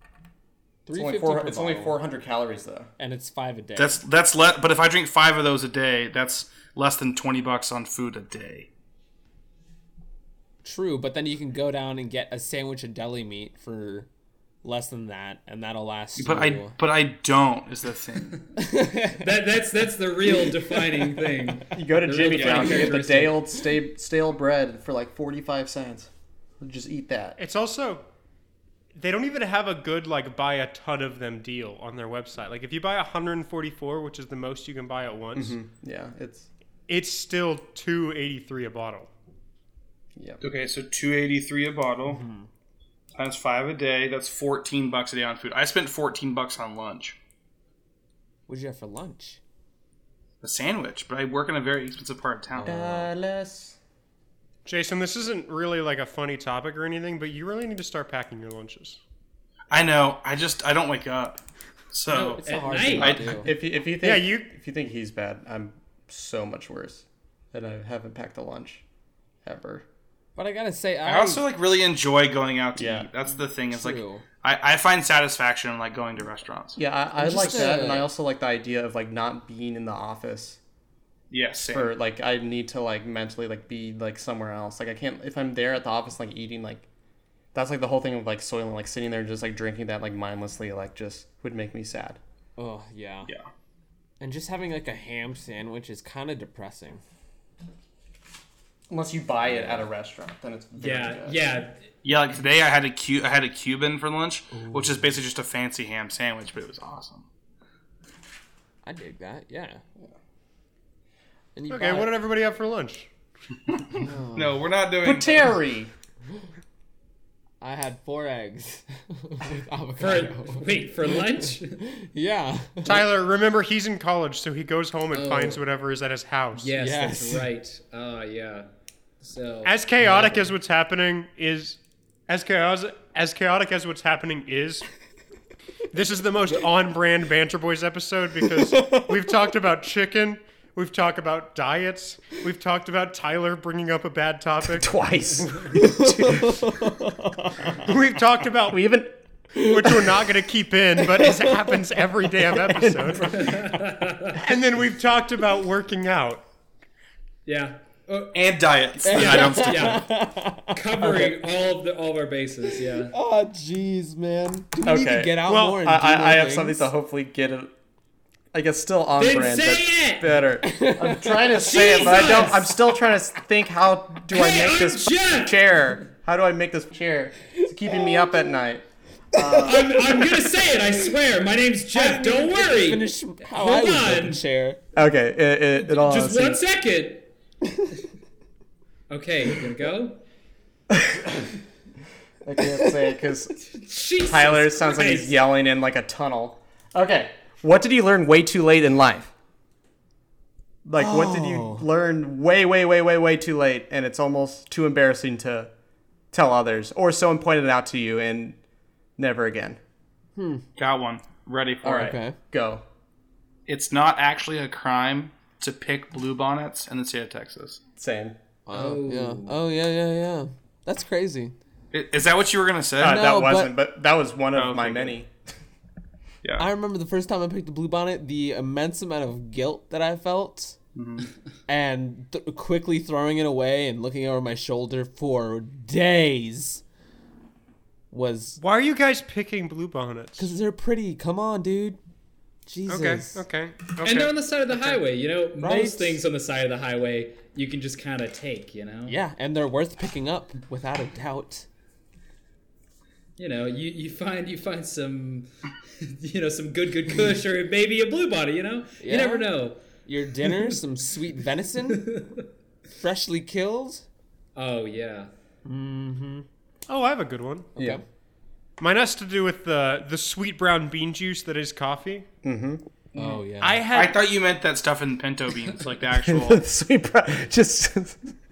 It's only 350 four. per It's only bottle, four hundred calories though. and it's five a day. That's that's less. But if I drink five of those a day, that's less than twenty bucks on food a day. True, but then you can go down and get a sandwich of deli meat for less than that, and that'll last. But you- I but I don't is the thing. That, that's that's the real defining thing. You go to Jimmy really John's, you funny get the day old stale, stale bread for like forty five cents. Just eat that. It's also they don't even have a good like buy a ton of them deal on their website. Like if you buy 144, which is the most you can buy at once, Yeah, it's it's still 283 a bottle. yeah. Okay, so two eighty three a bottle Mm-hmm. times five a day. That's fourteen bucks a day on food. I spent fourteen bucks on lunch, What'd you have for lunch? a sandwich. But I work in a very expensive part of town. Dallas. Jason, this isn't really like a funny topic or anything, but you really need to start packing your lunches. I know. I just I don't wake up. So It's a At hard night. thing to do. If you, if you think Yeah, you- if you think he's bad, I'm so much worse. That I haven't packed a lunch, ever. But I gotta say, I, I also like really enjoy going out to Yeah. eat. That's the thing. It's True. like I, I find satisfaction in like going to restaurants. Yeah, I, I just, like that, and uh, I also like the idea of like not being in the office Yes. same. for like I need to like mentally like be like somewhere else. Like I can't if I'm there at the office like eating like that's like the whole thing of like soil and like sitting there just like drinking that like mindlessly like just would make me sad. oh yeah. Yeah. And just having like a ham sandwich is kind of depressing. Unless you buy it at a restaurant, then it's very Yeah, good. yeah. Yeah, like today I had a cu- I had a Cuban for lunch, which is basically just a fancy ham sandwich, but it was awesome. I dig that. Yeah. And you Okay, buy- what did everybody have for lunch? Uh, No, we're not doing. But Terry, I had four eggs with For, avocado. wait for lunch? yeah. Tyler, remember he's in college, so he goes home and finds whatever is at his house. Yes, Yes. that's right. Ah, yeah. So As chaotic as what's happening is, as chaotic as chaotic as what's happening is, this is the most on-brand Banter Boys episode because we've talked about chicken, we've talked about diets, we've talked about Tyler bringing up a bad topic, twice. we've talked about we even which we're not going to keep in, but it happens every damn episode. and then we've talked about working out. yeah. Oh, and diets. Yeah, I don't. yeah. Covering all of the all of our bases, yeah. Oh jeez, man. Do we need Okay. to get out Well, more? And I, do more I, I have things? something to hopefully get it. I guess still on Then brand, say but it! better. I'm trying to say it, but I don't. Jesus! I'm still trying to think. How do I Hey, make I'm this Jeff! chair? How do I make this chair? It's keeping me up at night. I'm, I'm gonna say it. I swear. My name's Jeff. Don't worry. Finish how I was on. building chair. Okay, it, it, it all. Just honesty- one second. Okay, you gonna go? I can't say it because Jesus Tyler sounds like Christ. he's yelling in like a tunnel. Okay, what did you learn way too late in life? Like, what did you learn way, way, way, way, way too late, and it's almost too embarrassing to tell others, or someone pointed it out to you, and never again. Got one ready for All it. right, Okay. go. It's not actually a crime to pick bluebonnets in the state of Texas. Same. Oh yeah. Oh yeah, yeah, yeah. That's crazy. I- Is that what you were gonna say? Uh, No, that but- wasn't, but, that was one of Okay, my good. many. I remember the first time I picked a blue bonnet, the immense amount of guilt that I felt, Mm-hmm. and th- quickly throwing it away and looking over my shoulder for days was Why are you guys picking blue bonnets? because they're pretty. Come on, dude. Okay, Jesus. okay, okay. And they're on the side of the highway. You know, Right. most things on the side of the highway you can just kind of take. You know. Yeah, and they're worth picking up without a doubt. You know, you, you find you find some, you know, some good good kush or maybe a blue body. You know, you Yeah. never know. Your dinner, some sweet venison, freshly killed. Oh yeah. oh, I have a good one. Yeah. Mine has to do with the the sweet brown bean juice that is coffee. Oh yeah. I I had thought you meant that stuff in pinto beans, like the actual. Sweet, bro- just